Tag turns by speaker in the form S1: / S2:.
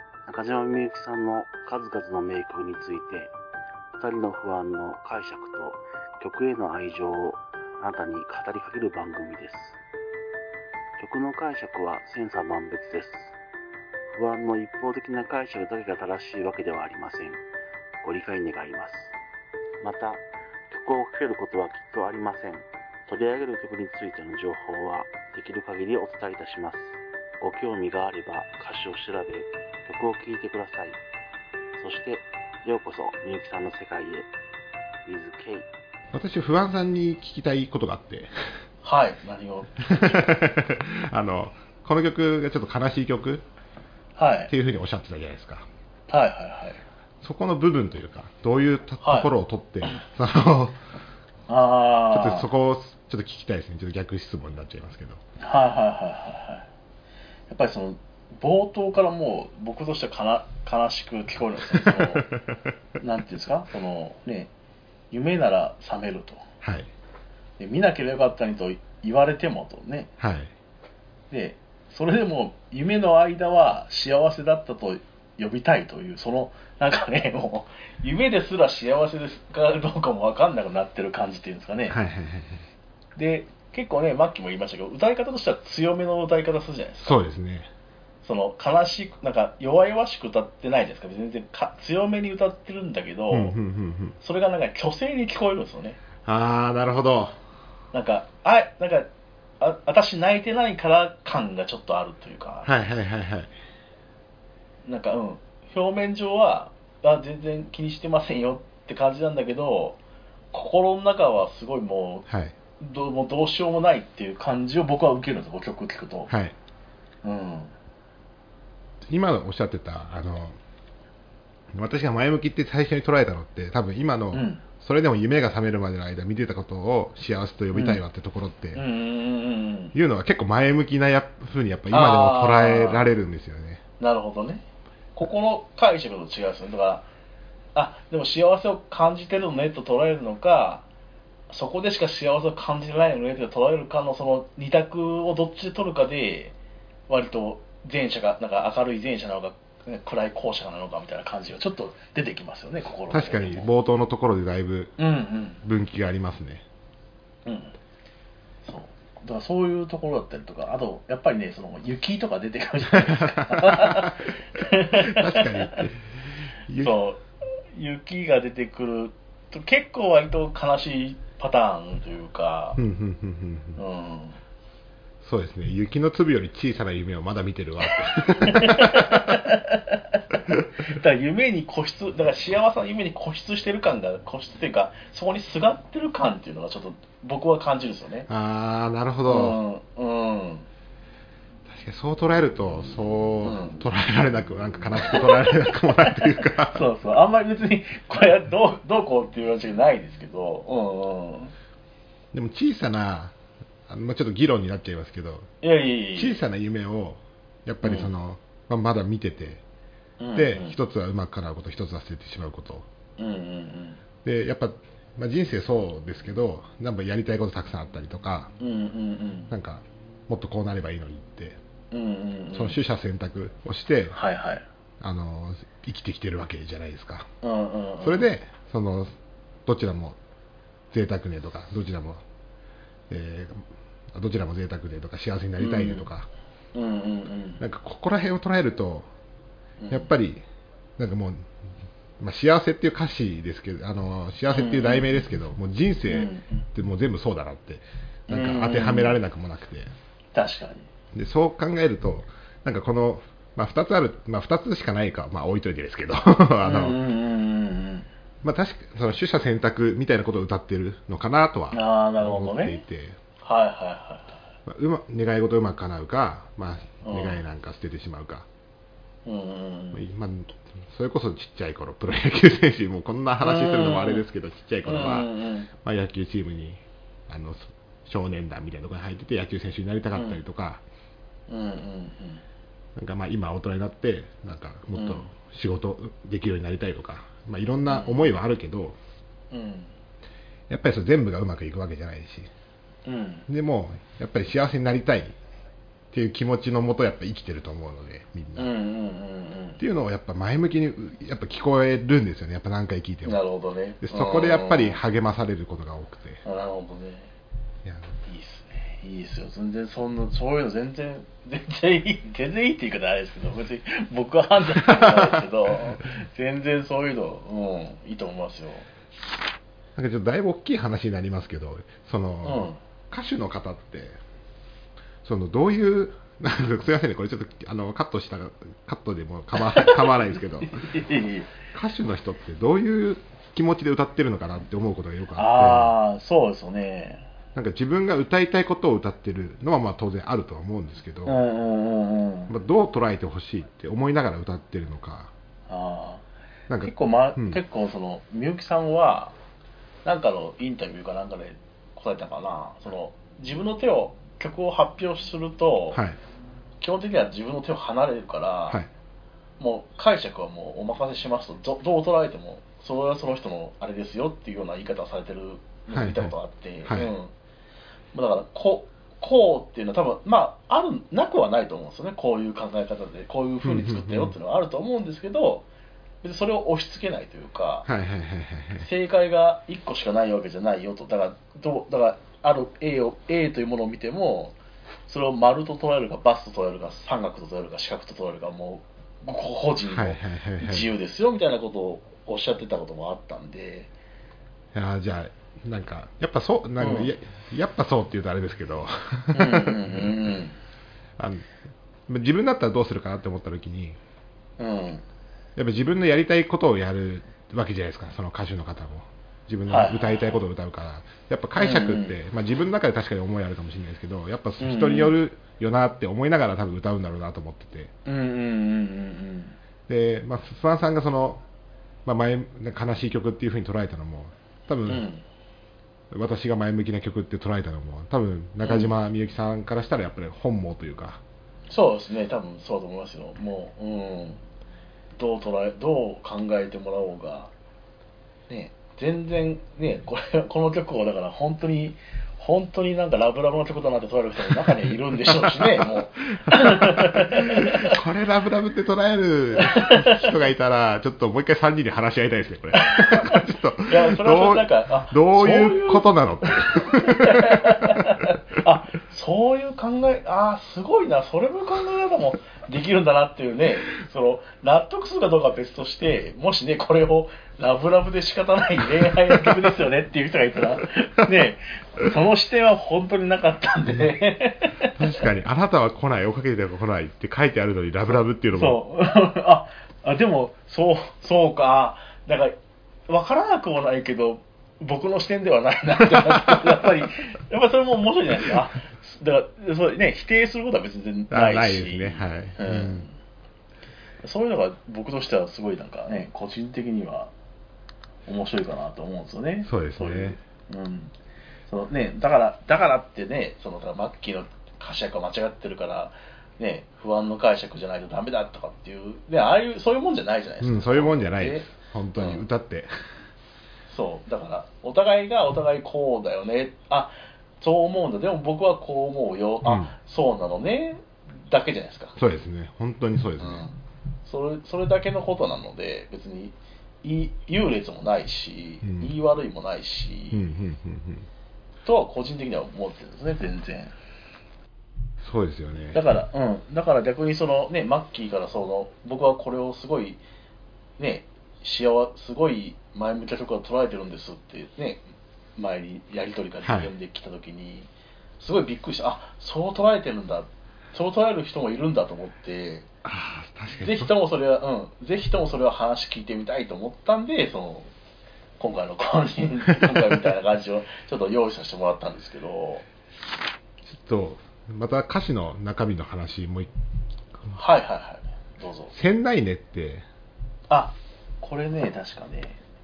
S1: 中島みゆきさんの数々の名曲について、二人の不安の解釈と曲への愛情をあなたに語りかける番組です。曲の解釈は千差万別です。不安の一方的な解釈だけが正しいわけではありません。ご理解願います。また、曲をかけることはきっとありません。取り上げる曲についての情報はできる限りお伝えいたします。ご興味があれば歌詞を調べ、曲を聴いてください。そして、ようこそみゆきさんの世界へ。with K。
S2: 私、不安さんに聞きたいことがあ って、
S3: はい、何を。
S2: あの、この曲がちょっと悲しい曲
S3: はい。
S2: っていうふうにおっしゃってたじゃないですか。
S3: はいはいはい。
S2: そこの部分というか、どういうと
S3: はい
S2: ところを取って、その、ち
S3: あ
S2: ょ
S3: あ。
S2: っとそこをちょっと聞きたいですね。ちょっと逆質問になっちゃいますけど。
S3: はいはいはいはいはい。やっぱりその、冒頭からもう僕としてはかな悲しく聞こえるんですよ。そのなんていうんですか、そのね、夢なら覚めると。
S2: はい。
S3: で見なければよかったにと言われてもとね。
S2: はい。
S3: で、それでも夢の間は幸せだったと呼びたいという、その、なんかね、もう、夢ですら幸せですかどうかもわかんなくなってる感じっていうんですかね。
S2: はいはいはいはい。
S3: で結構ねマッキーも言いましたけど歌い方としては強めの歌い方するじゃないですか
S2: そうですね。
S3: その悲しくなんか弱々しく歌ってないじゃないですか全然か強めに歌ってるんだけ
S2: う
S3: ど、
S2: んうんうんうん。
S3: それがなんか虚勢に聞こえるんですよね
S2: あー、なるほど。
S3: なんかあなんかあ私泣いてないから感がちょっとあるというか、
S2: はいはいはいはい。
S3: なんかうん表面上はあ全然気にしてませんよって感じなんだけど心の中はすごいも
S2: はい。
S3: うどうもうどうしようもないっていう感じを僕は受けるんですよ曲聴くと、
S2: はい。
S3: うん
S2: 今おっしゃってた、あの、私が前向きって最初に捉えたのって、多分今の、
S3: うん
S2: それでも夢が覚めるまでの間見てたことを幸せと呼びたいわってところっ
S3: うん
S2: て、
S3: うんうんうん
S2: いうのは結構前向きなやふうにやっぱ今でも捉えられるんですよね。
S3: なるほどねここの解釈と違うんですねだからあでも幸せを感じてるのねと捉えるのかそこでしか幸せを感じてないのねと捉えるかのその二択をどっちで取るかで割と前者がなんか明るい前者なのか暗い後者なのかみたいな感じがちょっと出てきますよね心の
S2: 確
S3: 中
S2: かに冒頭のところでだいぶ
S3: うんうん
S2: 分岐があります ね。
S3: うんそうだからそういうところだったりとかあとやっぱりねその雪とか出てくるじゃないですか
S2: 確かに。ゆ
S3: そう雪が出てくると結構割と悲しいパターンというか
S2: ふ、んふんふんふん
S3: う
S2: ふん
S3: ん、
S2: そうですね。雪の粒より小さな夢をまだ見てるわって。
S3: だから夢に固執だから幸せの夢に固執してる感が固執っていうかそこにすがってる感っていうのがちょっと僕は感じるんですよね
S2: あー、なるほど。
S3: うん、うん、
S2: 確かにそう捉えると、そう
S3: うん
S2: 捉えられなく、なんか悲しく捉えられなくもないというか。
S3: そうそうあんまり別にこれはどうどうこうっていう話じゃないですけどうんうん
S2: でも小さな、あのまあ、ちょっと議論になっちゃいますけど、
S3: いやいやいや
S2: 小さな夢をやっぱりその、まあ、まだ見ててで、
S3: で
S2: 一つはうまく叶うこと一つは捨ててしまうこと
S3: うんうんうん
S2: でやっぱ、まあ、人生そうですけどなんかやりたいことたくさんあったりとか
S3: うんうん
S2: なんかもっとこうなればいいのにって
S3: うんうんうんうん
S2: その取捨選択をして、
S3: はいはい
S2: あの生きてきてるわけじゃないですか
S3: うんうんうん
S2: それでそのどちらも贅沢ねとかどちらも、えーどちらも贅沢ねとか幸せになりたいねとか、
S3: うんうんうん
S2: なんかここら辺を捉えると
S3: うん
S2: やっぱり、なんかもう、まあ、幸せっていう歌詞ですけど、あの幸せっていう題名ですけど、もう人生ってもう全部そうだなって、なんか当てはめられなくもなくて、
S3: 確かに
S2: でそう考えると、なんかこの、まあ、2つある、まあ、2つしかないか、まあ、置いといてですけど、 あの
S3: うんうんうんうん
S2: まあ、確かその取捨選択みたいなことを歌ってるのかなとは
S3: あーなるほど
S2: 思
S3: ね
S2: っていて、
S3: はいはいは
S2: まあうま、願い事をうまく叶うか、まあ、
S3: うん
S2: 願いなんか捨ててしまうか。
S3: いうんうんうん
S2: まあ、それこそちっちゃい頃プロ野球選手もこんな話するのもあれですけどちっちゃい頃は、
S3: うんうんうん
S2: まあ、野球チームにあの少年団みたいなところに入ってて野球選手になりたかったりとか,、
S3: うんうんうん
S2: なんかまあ今大人になってなんかもっと
S3: うん
S2: 仕事できるようになりたいとか、まあ、いろんな思いはあるけど、
S3: うん
S2: やっぱりそれ全部がうまくいくわけじゃないし
S3: うん
S2: でもやっぱり幸せになりたいっていう気持ちのもとやっぱ生きてると思うのでみん
S3: う
S2: な、
S3: んうん
S2: っ
S3: うん
S2: ていうのをやっぱ前向きにやっぱ聞こえるんですよねやっぱ何回聞いて
S3: うんな
S2: も
S3: るほどね
S2: でそこでやっぱり
S3: うん
S2: 励まされることが多くて
S3: なるほどね
S2: いや
S3: いいっすねいいっすよ全然そんなそういうの全然全然いい全然いいって言い方あれですけど別に僕は判断してないですけど全然そういうのうんいいと思いますよ
S2: なんかちょっとだいぶ大きい話になりますけどそうの
S3: ん、
S2: 歌手の方ってそのどういう なんかすいませんねこれちょっとあのカットしたらカットでも 構わ構わないですけど
S3: いいいい
S2: 歌手の人ってどういう気持ちで歌ってるのかなって思うことがよくあって
S3: ああそうですよね
S2: なんか自分が歌いたいことを歌ってるのはまあ当然あるとは思うんですけど、
S3: うんうんうんうん
S2: まあ、どう捉えてほしいって思いながら歌ってるのか
S3: あ
S2: な
S3: あ
S2: んか
S3: 結構,、ま
S2: うん
S3: 結構そのみゆきさんはなんかのインタビューかなんかで答えたかなその自分の手を曲を発表すると、
S2: はい
S3: 基本的には自分の手を離れるから、
S2: はい
S3: もう解釈はもうお任せしますとどどう捉えてもそれはその人のあれですよっていうような言い方をされてるの
S2: は
S3: を
S2: い
S3: 見たことがあって、
S2: はい
S3: うん、まあだからこうこうっていうのは多分まああるなくはないと思うんですよねこういう考え方でこういうふうに作ったよっていうのはあると思うんですけど別にそれを押し付けないという
S2: は
S3: か、
S2: いはいはいはいはい
S3: 正解が1個しかないわけじゃないよとだからどうだからある A, を A というものを見てもそれを丸と捉えるかバスと捉えるか三角と捉えるか四角と捉えるかもうご個人
S2: はいはい
S3: の
S2: はいはい
S3: 自由ですよみたいなことをおっしゃってたこともあった んで、
S2: いやーじゃあなんかやっぱそうなんか、
S3: うん
S2: ややっぱそうっていうとあれですけど
S3: うんうんうん
S2: あの自分だったらどうするかなって思った時に
S3: うんうん
S2: やっぱ自分のやりたいことをやるわけじゃないですかその歌手の方も自分
S3: はい
S2: の歌いたいことを歌うから、やっぱ解釈って、
S3: う
S2: まあ、自分の中で確かに思いあるかもしれないですけどやっぱ人によるよなって思いながら多分歌うんだろうなと思ってて。
S3: うんうんうん
S2: で、まあ、スワンさんがその、まあ、前悲しい曲っていうふうに捉えたのも多
S3: うんうんう
S2: 分、
S3: ん
S2: 私が前向きな曲って捉えたのも多分中島みゆきさんからしたらやっぱり本望というか、
S3: そうですね多分そうだと思いますよもう、うん、どう捉えどう考えてもらおうがね全然ねこれこの曲をだから本当に本当になんかラブラブの曲だなって捉える人も中にはいるんでしょうしねもう
S2: これラブラブって捉え る人がいたらちょっともう一回3人で話し合いたいですね これちょっと
S3: いやそれはそれなんかあ
S2: どういうこととなのって
S3: あそういう考えあーすごいなそれも考え方もできるんだなっていうねその納得するかどうかは別としてもしねこれをラブラブで仕方ない恋愛の曲ですよねっていう人がいたらねその視点は本当になかったんで、
S2: 確かに「あなたは来ない追っかけては来ない」って書いてあるのにラブラブっていうのも
S3: そう ああでもそうそうかだから分からなくもないけど僕の視点ではないなって なってやっぱりやっぱそれも面白いじゃないですかあだからそう、ね、否定することは別に全然ない
S2: あ
S3: し
S2: ないですねはい、
S3: うん
S2: うん
S3: そういうのが僕としてはすごいなんかね個人的には面白いかなと思うんですよね
S2: そうですね
S3: いううんそのね、だからだからってねそのだからマッキーの解釈が間違ってるから、ね、不安の解釈じゃないとダメだとかっていう、ね、ああいうそういうもんじゃないじゃないです
S2: う
S3: か、
S2: ん、そういうもんじゃないです
S3: で
S2: 本当に
S3: うん
S2: 歌って、
S3: そうだからお互いがお互いこうだよねあそう思うんだでも僕はこう思うよ、
S2: うん
S3: あそうなのねだけじゃないですか
S2: そうですね本当にそうですね、
S3: それそれだけのことなので別にいい優劣もないし、
S2: うん
S3: 言い悪いもないし、
S2: うんうんうんうん
S3: とは個人的には思ってるんですね全然
S2: そうですよね
S3: だから、うん、だから逆にそのねマッキーからその僕はこれをすごいね幸せすごい前向きな曲を捉えてるんですってね前にやり取りが
S2: はい
S3: 読んできた時に、すごいびっくりしたあそう捉えてるんだそう捉える人もいるんだと思って
S2: ああ 確かに
S3: ぜひともそれは、うん、ぜひともそれは話聞いてみたいと思ったんで、その今回の婚姻、 今回みたいな感じをちょっと用意させてもらったんですけど、
S2: ちょっとまた歌詞の中身の話もう一
S3: はいはいはい、どうぞ。
S2: 千内ねって
S3: あこれね、確かね、